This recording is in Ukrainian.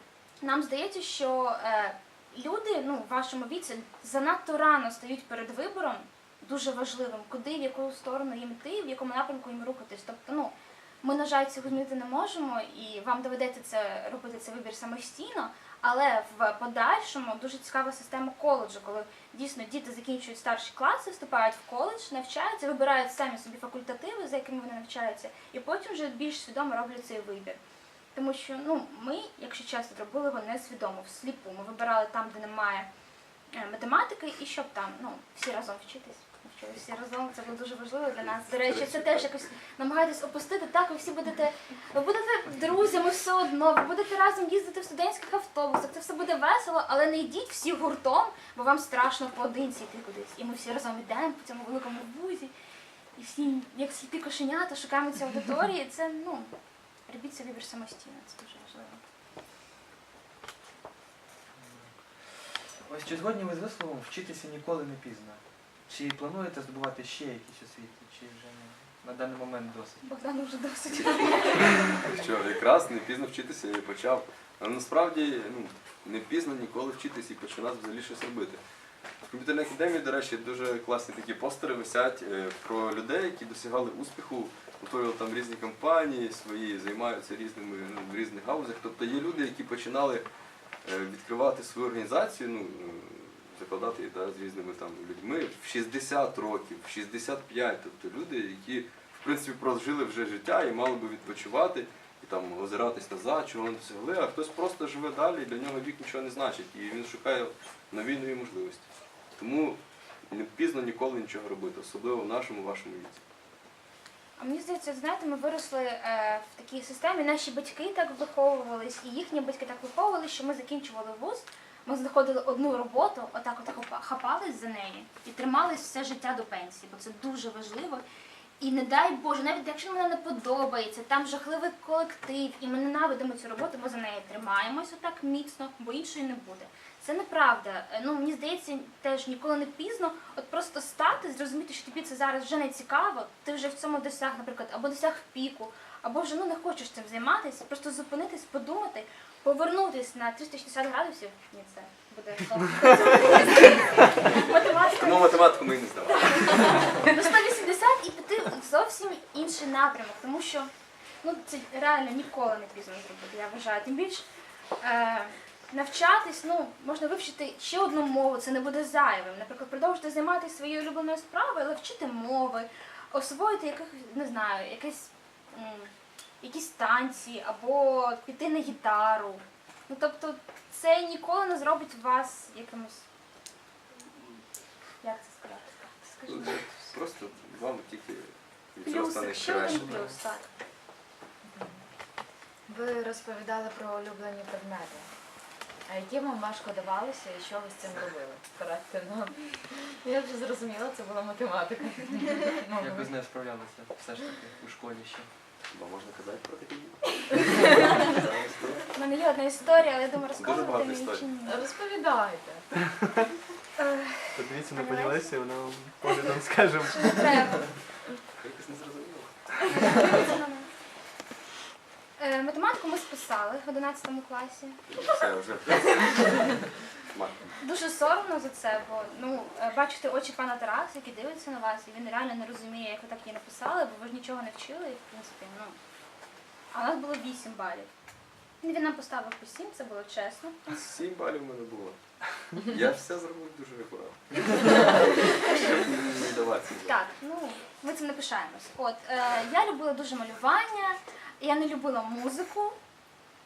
нам здається, що е, люди ну, в вашому віці занадто рано стають перед вибором дуже важливим, куди, в яку сторону їм йти, в якому напрямку їм рухатись. Тобто, ну, ми, на жаль, цього змінити не можемо, і вам доведеться це робити цей вибір самостійно. Але в подальшому дуже цікава система коледжу, коли дійсно діти закінчують старші класи, вступають в коледж, навчаються, вибирають самі собі факультативи, за якими вони навчаються, і потім вже більш свідомо роблять цей вибір. Тому що ну, ми, якщо чесно, робили його несвідомо, всліпу. Ми вибирали там, де немає е, математики, і щоб там ну, всі разом вчитись. Всі разом. Це було дуже важливо для нас. До речі, це теж якось намагайтесь опустити. Так, ви всі будете, ви будете друзями все одно, ви будете разом їздити в студентських автобусах. Це все буде весело, але не йдіть всі гуртом, бо вам страшно поодинці йти кудись. І ми всі разом йдемо по цьому великому вузі. І всі, як сліпі кошенята, шукаємо ці аудиторії. Це ну робіть цей вибір самостійно. Це дуже важливо. Ось чи згодні ви з висловом вчитися ніколи не пізно? Чи плануєте здобувати ще якісь освіти, чи вже не, на даний момент досить? Богдану вже досить. Що якраз не пізно вчитися і почав. Але насправді ну, не пізно ніколи вчитися і починати взагалі щось робити. В комп'ютерній академії, до речі, дуже класні такі постери висять е, про людей, які досягали успіху, утворювали там різні компанії свої, займаються різними ну, в різних гаузах. Тобто є люди, які починали е, відкривати свою організацію, ну, закладати да, з різними там людьми в 60 років, в 65. Тобто люди, які в принципі прожили вже життя і мали би відпочивати і там озиратись назад, чого вони досягли, а хтось просто живе далі, і для нього вік нічого не значить, і він шукає нові нові можливості. Тому не пізно ніколи нічого робити, особливо в нашому вашому віці. А мені здається, знаєте, ми виросли е, в такій системі. Наші батьки так виховувались, і їхні батьки так виховувалися, що ми закінчували вуз. Ми знаходили одну роботу, отак от хапа- хапались за неї і тримались все життя до пенсії, бо це дуже важливо. І не дай Боже, навіть якщо нам не подобається, там жахливий колектив, і ми ненавидимо цю роботу, ми за неї тримаємось отак міцно, бо іншої не буде. Це неправда. Е, Ну мені здається, теж ніколи не пізно. От просто стати, зрозуміти, що тобі це зараз вже не цікаво. Ти вже в цьому досяг, наприклад, або досяг піку, або вже ну не хочеш цим займатися. Просто зупинитись, подумати, повернутись на 360 градусів. Ні, це буде слово. математика Тому математику ми не здавали. на 180 і піти в зовсім інший напрямок, тому що ну це реально ніколи не пізно зробити, я вважаю. Тим більш е, навчатись, ну можна вивчити ще одну мову, це не буде зайвим. Наприклад, продовжити займатися своєю улюбленою справою, але вчити мови, освоїти яких не знаю, якесь. Якісь танці або піти на гітару. Ну тобто це ніколи не зробить вас якимось. Як це сказати? Скажіть. Просто вам тільки від цього стане Плюс, ще краще. один плюс, так. Ви розповідали про улюблені предмети. А які вам важко давалися і що ви з цим робили? Порадьте нам. Я вже зрозуміла, це була математика. Ну, Як ви з нею справлялися все ж таки у школі ще? Хіба можна казати про такі? У мене є одна історія, але я думаю, Дуже розказувати багато мені історій. чи ні. Розповідайте. Подивіться, ми поділися, вона вам поглядом скажемо. Не треба. Якось не зрозуміло. Дивіться на мене. Е, Математику ми списали в 11 класі. Все, вже. Дуже соромно за це, бо ну е, бачите очі пана Тараса, які дивляться на вас, і він реально не розуміє, як ви так її написали, бо ви ж нічого не вчили, і в принципі, ну. А у нас було 8 балів. Він нам поставив по 7, це було чесно. Сім балів в мене було. Я все зробив дуже акуратно. Так, ну ми цим не пишаємось. От е, я любила дуже малювання, я не любила музику